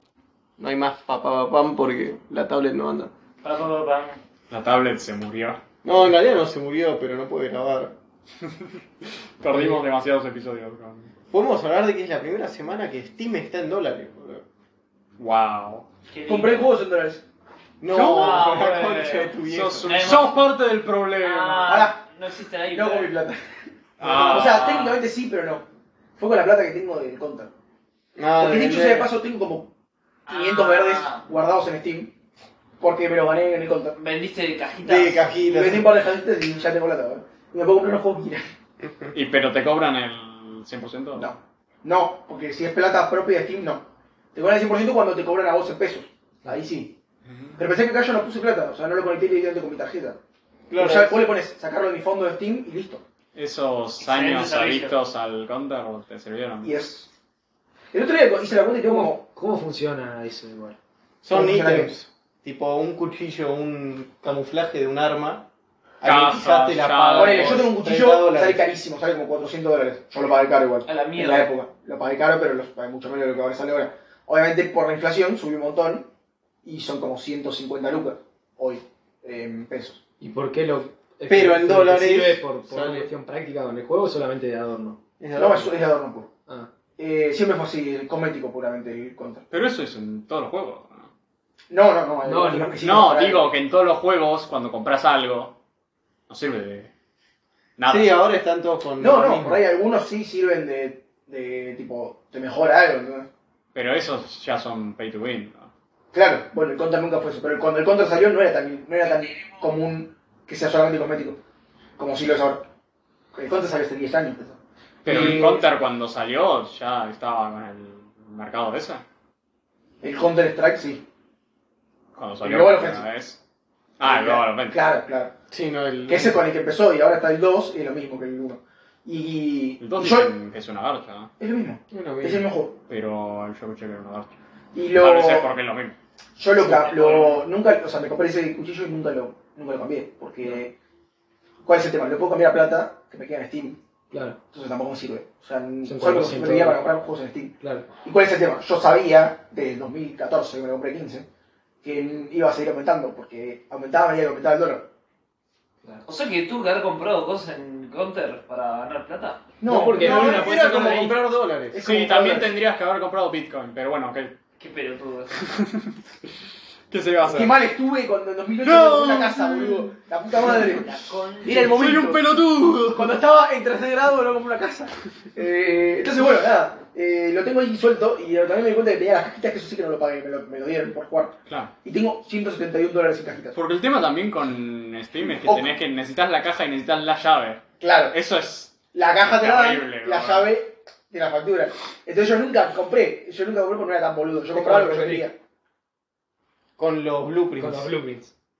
No hay más papapapam porque la tablet no anda. Pa, pa, pa, pa. La tablet se murió. No, en realidad no se murió, pero no puede grabar. Perdimos demasiados episodios. Podemos hablar de que es la primera semana que Steam está en dólares, boludo. Wow. Qué lindo. Compré juegos en dólares. Ah, No, ¿Cómo? la concha eh, de tu viejo. Sos, un- Además- sos parte del problema. Ah, no existe la Y IVA. no con mi plata. Ah. O sea, técnicamente sí, pero no. Fue con la plata que tengo en contra. Nada Porque Ah, de dicho sea de vender. paso, tengo como 500 Ah. verdes guardados en Steam. Porque me los gané en el contra. Vendiste de cajitas. De Y cajitas. vendí un par de jaditas y ya tengo plata, ¿verdad? Y me puedo comprar unos juegos que quiera. ¿Y pero te cobran el 100%? No. No, porque si es plata propia de Steam, no. Te cobran el 100% cuando te cobran a vos en pesos. Ahí sí. Pero pensé que acá yo no puse plata, o sea, no lo conecté directamente con mi tarjeta. Claro. O sea, vos le pones sacarlo de mi fondo de Steam y listo. Esos Excelente años servicio. adictos al counter te sirvieron. Y es. El otro día hice la cuenta y tengo como ¿Cómo, cómo funciona eso igual? Son ¿Cómo funciona ítems. Tipo un cuchillo, un camuflaje de un arma. Cajas, Monetizaste la llaves. paga. Ponele, yo tengo un 30 cuchillo, Ah, dólares. sale carísimo, sale como 400 dólares. Yo lo pagué caro igual. A la En la mierda. época. Lo pagué caro, pero lo pagué mucho menos de lo que ahora sale ahora. Obviamente por la inflación subió un montón y son como 150 lucas hoy en pesos. ¿Y por qué lo.? es Pero que- en que te dólares sirve por, por sale- una cuestión práctica con el juego o solamente de adorno? Es de No, la- es, es de adorno puro. Ah, Eh, siempre fue así, el cosmético puramente el contra. Pero eso es en todos los juegos. ¿no? No, no, no. No, el- no, que sí, no, para- digo que en todos los juegos, cuando compras algo, no sirve de nada. Sí, ahora están todos con. No, lo no, mismo. por ahí algunos sí sirven de, de tipo, te mejora algo. ¿no? Pero esos ya son pay to win. ¿no? Claro, bueno, el contra nunca fue eso, pero cuando el contra salió no era tan, no era tan común que sea solamente cosmético, como si lo es ahora. El contra salió hace 10 años. ¿no? Pero el Y- counter cuando salió ya estaba con el mercado ese. El Counter Strike sí. Cuando El salió Global la primera Offensive. vez. Ah, el Global Offensive. Claro, claro. Sí, no, el. Que ese con el que empezó y ahora está el 2 y es lo mismo que el 1. Y. El 2 y yo- dicen que es una garcha, ¿no? Es lo mismo. Bueno, Es el bien. mismo juego. pero yo escuché que era una garcha. Y Tal lo. vez es porque es lo mismo. Yo lo, Sí, cap- es lo- nunca, o sea, me compré ese cuchillo y nunca lo, nunca lo cambié. Porque. ¿Cuál es el tema? Lo puedo cambiar a plata, que me queda en Steam. claro, Entonces tampoco me sirve. O sea, Son solo me 400 servía para comprar juegos en Steam. claro. ¿Y cuál es el tema? Yo sabía, desde el 2014, que me lo compré 15, que iba a seguir aumentando, porque aumentaba a medida que aumentaba el dólar. O sea que tuvo que haber comprado cosas en Counter para ganar plata. No, porque No, no, no, la puedes era sacar como de ahí. comprar dólares. Es Sí, como también dólares. tendrías que haber comprado Bitcoin, pero bueno, ¿qué, Qué pelotudo. qué se iba a hacer? Qué mal estuve cuando en 2008 No. me compré una casa, boludo. La puta madre. La con... Era el ¡Soy momento. un pelotudo! Cuando estaba en tercer grado no compré una casa. Eh, entonces, bueno, nada. eh, lo tengo ahí suelto y también me di cuenta que tenía las cajitas, que eso sí que no lo pagué, me lo, me lo dieron por jugar. Claro. Y tengo 171 dólares en cajitas. Porque el tema también con Steam es que Ok. tenés que necesitas la caja y necesitas la llave. Claro. Eso es. La caja te la dan, Terrible, la boludo. llave de la factura. Entonces yo nunca compré, yo nunca compré porque no era tan boludo, yo compraba lo que yo quería. Con los Con los blueprints. blueprints.